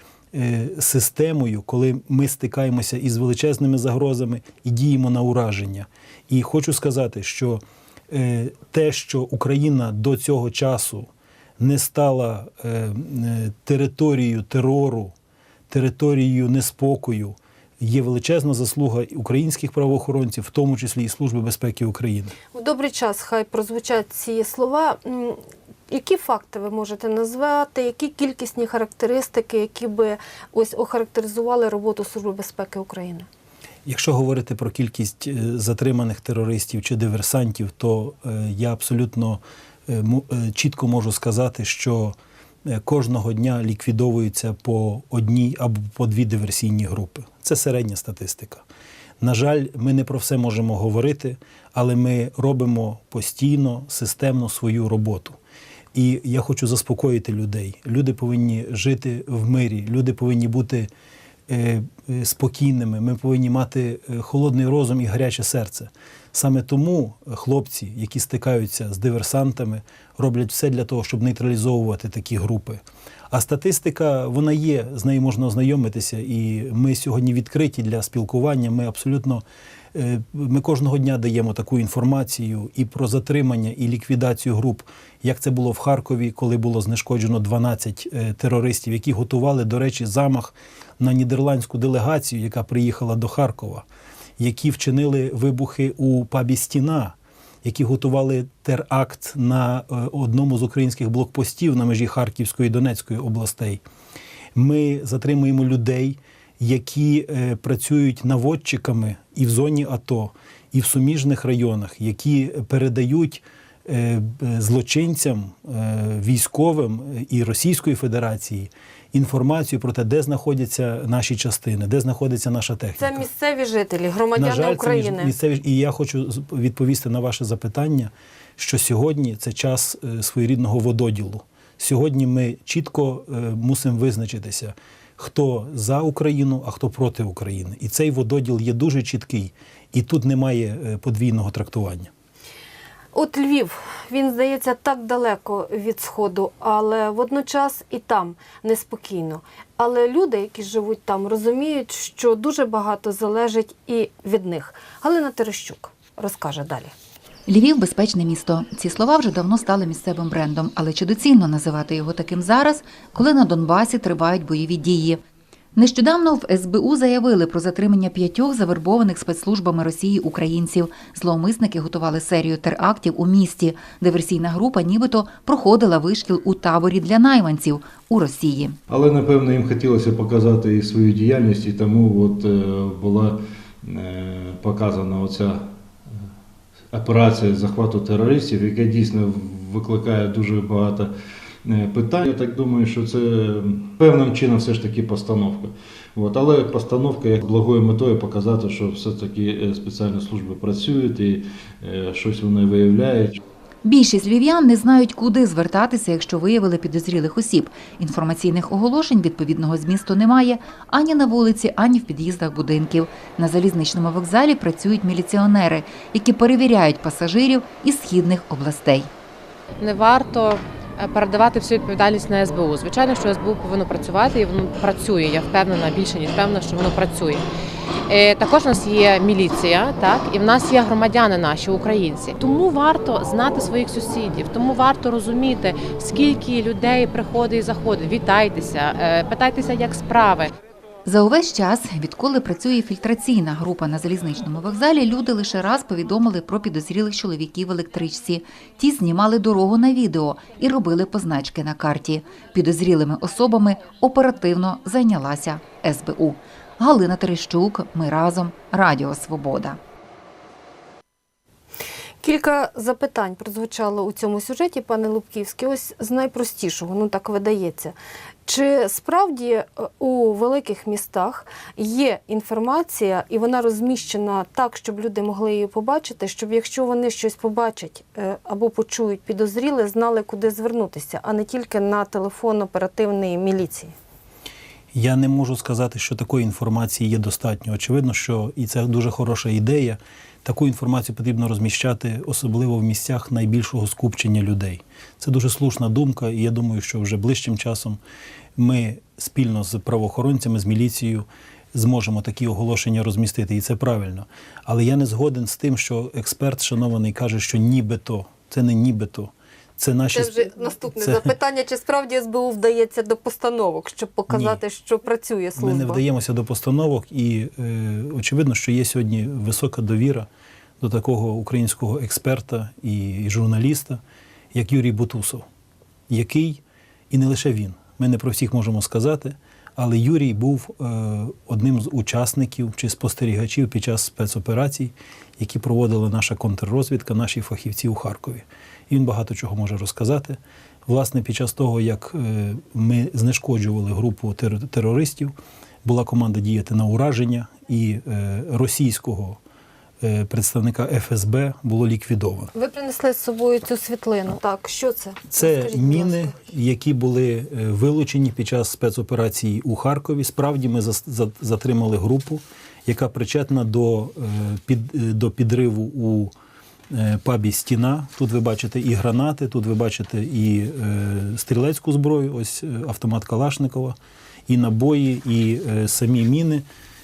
е, системою, коли ми стикаємося із величезними загрозами і діємо на ураження. І хочу сказати, що е, те, що Україна до цього часу не стала е, е, територією терору, територією неспокою, є величезна заслуга українських правоохоронців, в тому числі і Служби безпеки України. В добрий час хай прозвучать ці слова. Які факти ви можете назвати, які кількісні характеристики, які би ось охарактеризували роботу Служби безпеки України? Якщо говорити про кількість е, затриманих терористів чи диверсантів, то е, я абсолютно е, чітко можу сказати, що кожного дня ліквідовуються по одній або по дві диверсійні групи. Це середня статистика. На жаль, ми не про все можемо говорити, але ми робимо постійно, системно свою роботу. І я хочу заспокоїти людей. Люди повинні жити в мирі, люди повинні бути е, е, спокійними. Ми повинні мати е, холодний розум і гаряче серце. Саме тому е, хлопці, які стикаються з диверсантами, роблять все для того, щоб нейтралізовувати такі групи. А статистика вона є, з нею можна ознайомитися, і ми сьогодні відкриті для спілкування. Ми абсолютно е, ми кожного дня даємо таку інформацію і про затримання, і ліквідацію груп, як це було в Харкові, коли було знешкоджено 12 е, терористів, які готували, до речі, замах на нідерландську делегацію, яка приїхала до Харкова. Які вчинили вибухи у пабі Стіна, які готували теракт на е, одному з українських блокпостів на межі Харківської і Донецької областей. Ми затримуємо людей, які е, працюють наводчиками і в зоні АТО, і в суміжних районах, які передають злочинцям, е, військовим е, і Російської Федерації інформацію про те, де знаходяться наші частини, де знаходиться наша техніка. Це місцеві жителі, громадяни На жаль, України. місцеві і я хочу відповісти на ваше запитання, що сьогодні це час е, своєрідного вододілу. Сьогодні ми чітко е, мусимо визначитися, хто за Україну, а хто проти України. І цей вододіл є дуже чіткий, і тут немає е, подвійного трактування. От Львів, він здається так далеко від сходу, але водночас і там неспокійно. Але люди, які живуть там, розуміють, що дуже багато залежить і від них. Галина Терещук розкаже далі. Львів безпечне місто. Ці слова вже давно стали місцевим брендом, але чи доцільно називати його таким зараз, коли на Донбасі тривають бойові дії? Нещодавно в СБУ заявили про затримання п'ятьох завербованих спецслужбами Росії українців. Зловмисники готували серію терактів у місті. Диверсійна група нібито проходила вишкіл у таборі для найманців у Росії. Але напевно їм хотілося показати і свою діяльність, і тому от е, була е, показана оця е, операція захвату терористів, яка дійсно викликає дуже багато питань. Я так думаю, що це певним чином все ж таки постановка. От, але постановка як благою метою показати, що все-таки е, спеціальні служби працюють і е, щось вони виявляють. Більшість львів'ян не знають, куди звертатися, якщо виявили підозрілих осіб. Інформаційних оголошень відповідного змісту немає ані на вулиці, ані в під'їздах будинків. На залізничному вокзалі працюють міліціонери, які перевіряють пасажирів із східних областей. не варто е, передавати всю відповідальність на СБУ. Звичайно, що СБУ повинно працювати і воно працює. Я впевнена, більше ніж впевнена, що воно працює. Е, Також у нас є міліція, так і в нас є громадяни наші українці. Тому варто знати своїх сусідів, тому варто розуміти, скільки людей приходить і заходить. Вітайтеся, е, питайтеся, як справи. За увесь час, відколи працює фільтраційна група на залізничному вокзалі, люди лише раз повідомили про підозрілих чоловіків в електричці. Ті знімали дорогу на відео і робили позначки на карті. Підозрілими особами оперативно зайнялася СБУ. Галина Терещук. Ми разом. Радіо Свобода. Кілька запитань прозвучало у цьому сюжеті, пане Лубківський. Ось з найпростішого, ну так видається. Чи справді е, у великих містах є інформація, і вона розміщена так, щоб люди могли її побачити, щоб якщо вони щось побачать е, або почують підозріле, знали, куди звернутися, а не тільки на телефон оперативної міліції? Я не можу сказати, що такої інформації є достатньо. Очевидно, що і це дуже хороша ідея. Таку інформацію потрібно розміщати, особливо в місцях найбільшого скупчення людей. Це дуже слушна думка, і я думаю, що вже ближчим часом ми спільно з правоохоронцями, з міліцією зможемо такі оголошення розмістити, і це правильно. Але я не згоден з тим, що експерт шанований каже, що нібито це не нібито. Це наші Це вже наступне це- запитання: чи справді СБУ вдається до постановок, щоб показати, що працює служба? Ми не вдаємося до постановок, і е, очевидно, що є сьогодні висока довіра до такого українського експерта і, і журналіста, як Юрій Бутусов, який, і не лише він, ми не про всіх можемо сказати, але Юрій був е, одним з учасників чи спостерігачів під час спецоперацій, які проводила наша контррозвідка, наші фахівці у Харкові. Він багато чого може розказати. Власне, під час того, як е, ми знешкоджували групу тер- терористів, була команда діяти на ураження, і е, російського е, представника ФСБ було ліквідовано. Ви принесли з собою цю світлину. Так, що це? Це будь міни, які були вилучені під час спецоперації у Харкові. Справді ми затримали групу, яка причетна до, під, до підриву у пабі Стіна. Тут ви бачите і гранати, тут ви бачите і е, стрілецьку зброю, ось е, автомат Калашникова, і набої, і е, самі міни.